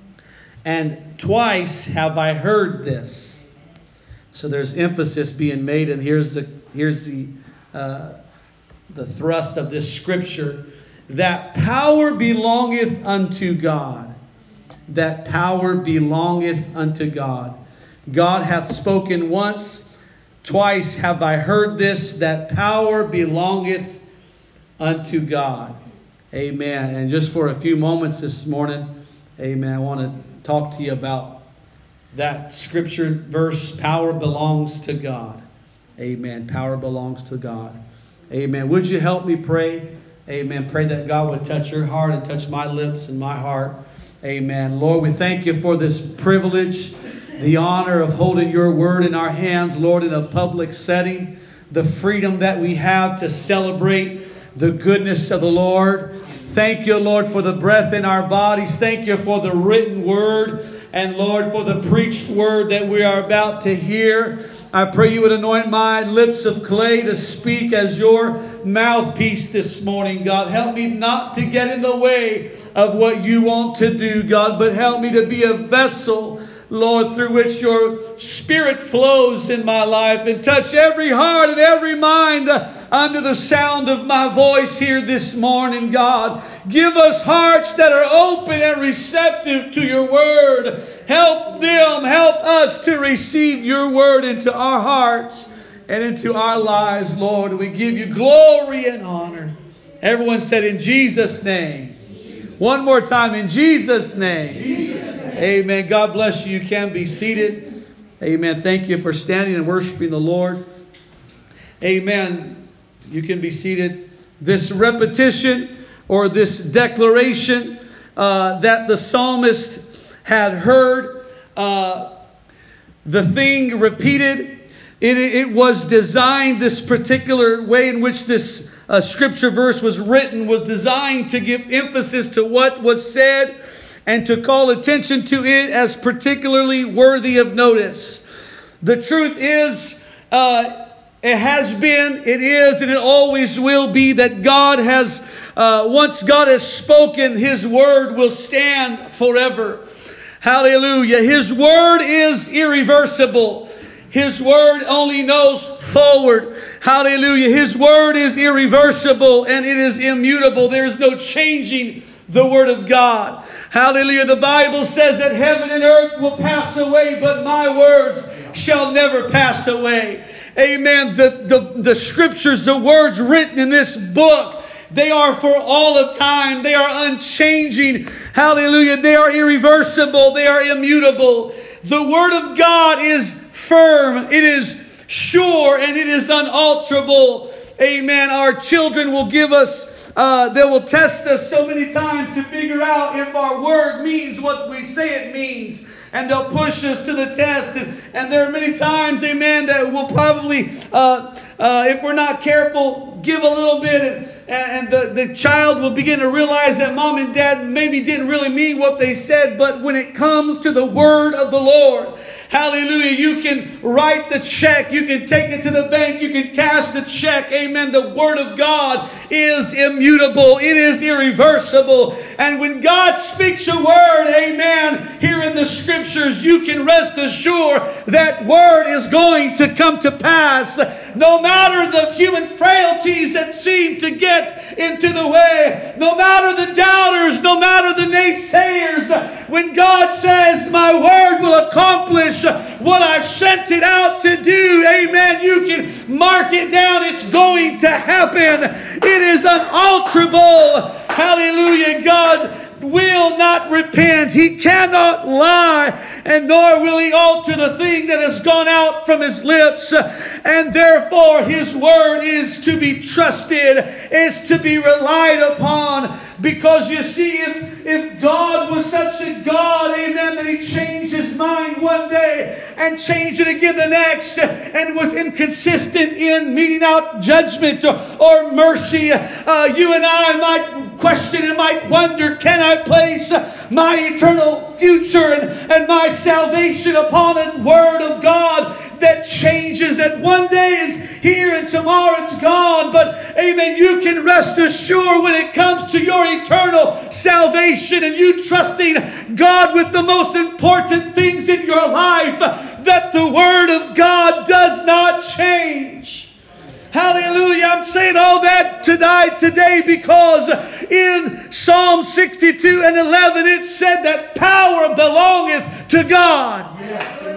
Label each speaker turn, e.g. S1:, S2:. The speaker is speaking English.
S1: and twice have I heard this. So there's emphasis being made, and here's the here's the uh, the thrust of this scripture that power belongeth unto God. That power belongeth unto God. God hath spoken once, twice have I heard this, that power belongeth unto God. Amen. And just for a few moments this morning, amen, I want to talk to you about that scripture verse power belongs to God. Amen. Power belongs to God. Amen. Would you help me pray? Amen. Pray that God would touch your heart and touch my lips and my heart. Amen. Lord, we thank you for this privilege, the honor of holding your word in our hands, Lord, in a public setting, the freedom that we have to celebrate the goodness of the Lord. Thank you, Lord, for the breath in our bodies. Thank you for the written word. And Lord, for the preached word that we are about to hear. I pray you would anoint my lips of clay to speak as your mouthpiece this morning, God. Help me not to get in the way of what you want to do, God, but help me to be a vessel, Lord, through which your spirit flows in my life and touch every heart and every mind under the sound of my voice here this morning, God. Give us hearts that are open and receptive to your word. Help them, help us to receive your word into our hearts and into our lives, Lord. We give you glory and honor. Everyone said, In Jesus' name. One more time, in Jesus' name. Jesus name. Amen. God bless you. You can be seated. Amen. Thank you for standing and worshiping the Lord. Amen. You can be seated. This repetition or this declaration uh, that the psalmist had heard, uh, the thing repeated, it, it, was designed, this particular way in which this uh, scripture verse was written was designed to give emphasis to what was said and to call attention to it as particularly worthy of notice. The truth is, uh, it has been, it is, and it always will be that God has, uh, once God has spoken, His word will stand forever. Hallelujah. His word is irreversible. His word only knows forward. Hallelujah. His word is irreversible and it is immutable. There is no changing the word of God. Hallelujah. The Bible says that heaven and earth will pass away, but my words shall never pass away. Amen. The, the, the scriptures, the words written in this book, they are for all of time. They are unchanging. Hallelujah. They are irreversible. They are immutable. The Word of God is firm. It is sure and it is unalterable. Amen. Our children will give us, uh, they will test us so many times to figure out if our word means what we say it means and they'll push us to the test. And, and there are many times, amen, that we'll probably, uh, uh, if we're not careful, give a little bit and, and the, the child will begin to realize that mom and dad maybe didn't really mean what they said, but when it comes to the word of the Lord, Hallelujah. You can write the check. You can take it to the bank. You can cash the check. Amen. The Word of God is immutable. It is irreversible. And when God speaks a word, amen, here in the scriptures, you can rest assured that word is going to come to pass. No matter the human frailties that seem to get into the way, no matter the doubters, no matter the naysayers, when God says, My word will accomplish what I've sent it out to do, amen, you can mark it down. It's going to happen. It is unalterable. Hallelujah. God will not repent. He cannot lie, and nor will he alter the thing that has gone out from his lips. And therefore, his word is to be trusted, is to be relied upon. Because you see, if, if God was such a God, amen, that he changed his mind one day and changed it again the next and was inconsistent in meting out judgment or, or mercy, uh, you and I might question and might wonder can I place my eternal future and, and my salvation upon a word of God that changes, that one day is here and tomorrow it's gone. But, amen, you can rest assured when it comes to your eternal salvation and you trusting God with the most important things in your life, that the Word of God does not change. Hallelujah. I'm saying all that tonight, today, because in Psalm 62 and 11 it said that power belongeth to God. Yes,